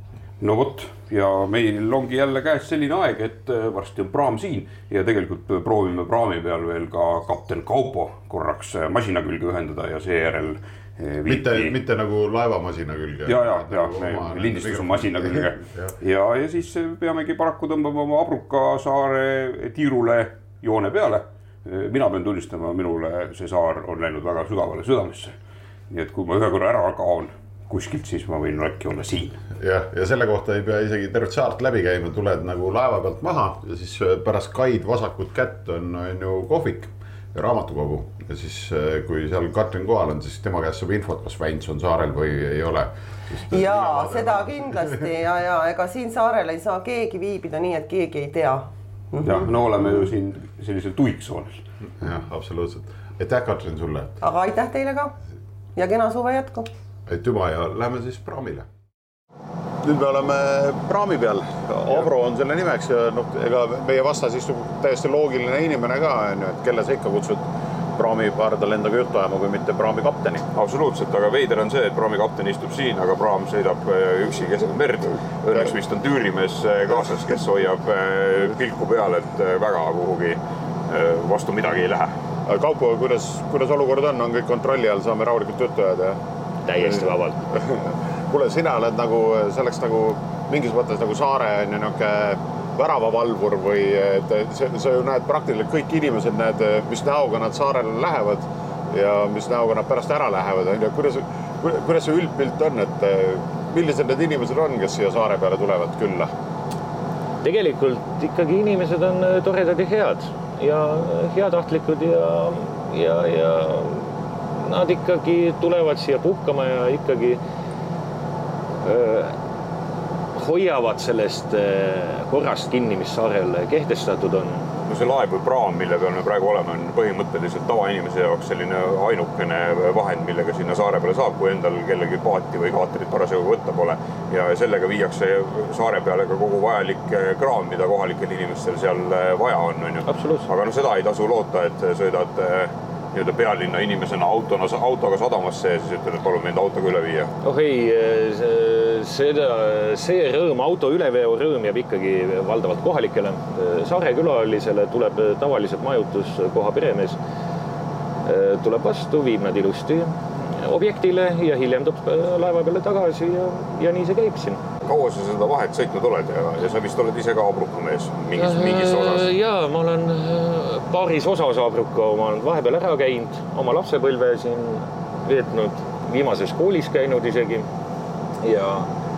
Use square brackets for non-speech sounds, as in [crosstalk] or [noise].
no vot ja meil ongi jälle käes selline aeg, et äh, varsti on praam siin ja tegelikult proovime praami peal veel ka kapten Kaupo korraks äh, masina külge ühendada ja seejärel äh, mitte, mitte nagu laevamasina külge. ja, ja, ja nagu lindistusmasina külge [laughs] ja, ja, ja siis peamegi paraku tõmbama oma Abruka saare tiirule joone peale. mina pean tunnistama, minule see saar on läinud väga sügavale südamesse. nii et kui ma ühe korra ära kaon kuskilt, siis ma võin äkki olla siin. jah, ja selle kohta ei pea isegi tervet saart läbi käima, tuled nagu laeva pealt maha ja siis äh, pärast kaid vasakut kätt on, on ju kohvik ja raamatukogu. ja siis, äh, kui seal Katrin kohal on, siis tema käest saab infot, kas Väints on saarel või ei ole. ja seda kindlasti ja, ja ega siin saarel ei saa keegi viibida nii, et keegi ei tea mm. -hmm. jah, no oleme ju siin sellisel tuiksoonel. jah, absoluutselt. aitäh, Katrin, sulle. aga aitäh teile ka ja kena suve jätku aitüma ja lähme siis praamile. nüüd me oleme praami peal, Avro on selle nimeks ja noh, ega meie vastas istub täiesti loogiline inimene ka onju, et kelle sa ikka kutsud praami pardal endaga juttu ajama, kui mitte praami kapteni. absoluutselt, aga veider on see, et praami kapten istub siin, aga praam sõidab äh, üksi keset merd. Õnneks vist on tüürimees äh, kaasas, kes hoiab äh, pilku peal, et väga kuhugi vastu midagi ei lähe. Kaupo, kuidas, kuidas olukord on, on kõik kontrolli all, saame rahulikult juttu ajada, jah? Täiesti vabalt. [laughs] Kuule, sina oled nagu selleks nagu mingis mõttes nagu saare on ju niisugune väravavalvur või et sa, sa ju näed praktiliselt kõik inimesed, näed, mis näoga nad saarele lähevad ja mis näoga nad pärast ära lähevad, on ju, kuidas, kuidas see üldpilt on, et millised need inimesed on, kes siia saare peale tulevad külla? tegelikult ikkagi inimesed on toredad ja head ja heatahtlikud ja, ja, ja nad ikkagi tulevad siia puhkama ja ikkagi öö, hoiavad sellest korrast kinni, mis saarel kehtestatud on. no see laev või praam, mille peal me praegu oleme, on põhimõtteliselt tavainimese jaoks selline ainukene vahend, millega sinna saare peale saab, kui endal kellelgi paati või kaatrit parasjagu võtta pole. ja sellega viiakse saare peale ka kogu vajalik kraam, mida kohalikel inimestel seal vaja on, on ju. aga no seda ei tasu loota, et sõidad nii-öelda pealinna inimesena autona, autoga sadamasse ja siis ütled, et palun mind autoga üle viia? oh ei, seda, see rõõm, auto üleveo rõõm jääb ikkagi valdavalt kohalikele. Saare külalisele tuleb tavaliselt majutuskoha peremees, tuleb vastu, viib nad ilusti objektile ja hiljem toob laeva peale tagasi ja, ja nii see käib siin kaua sa seda vahet sõitnud oled ja, ja sa vist oled ise ka abrukamees mingis, mingis osas? ja ma olen paaris osas abruka, ma olen vahepeal ära käinud, oma lapsepõlve siin veetnud, viimases koolis käinud isegi. ja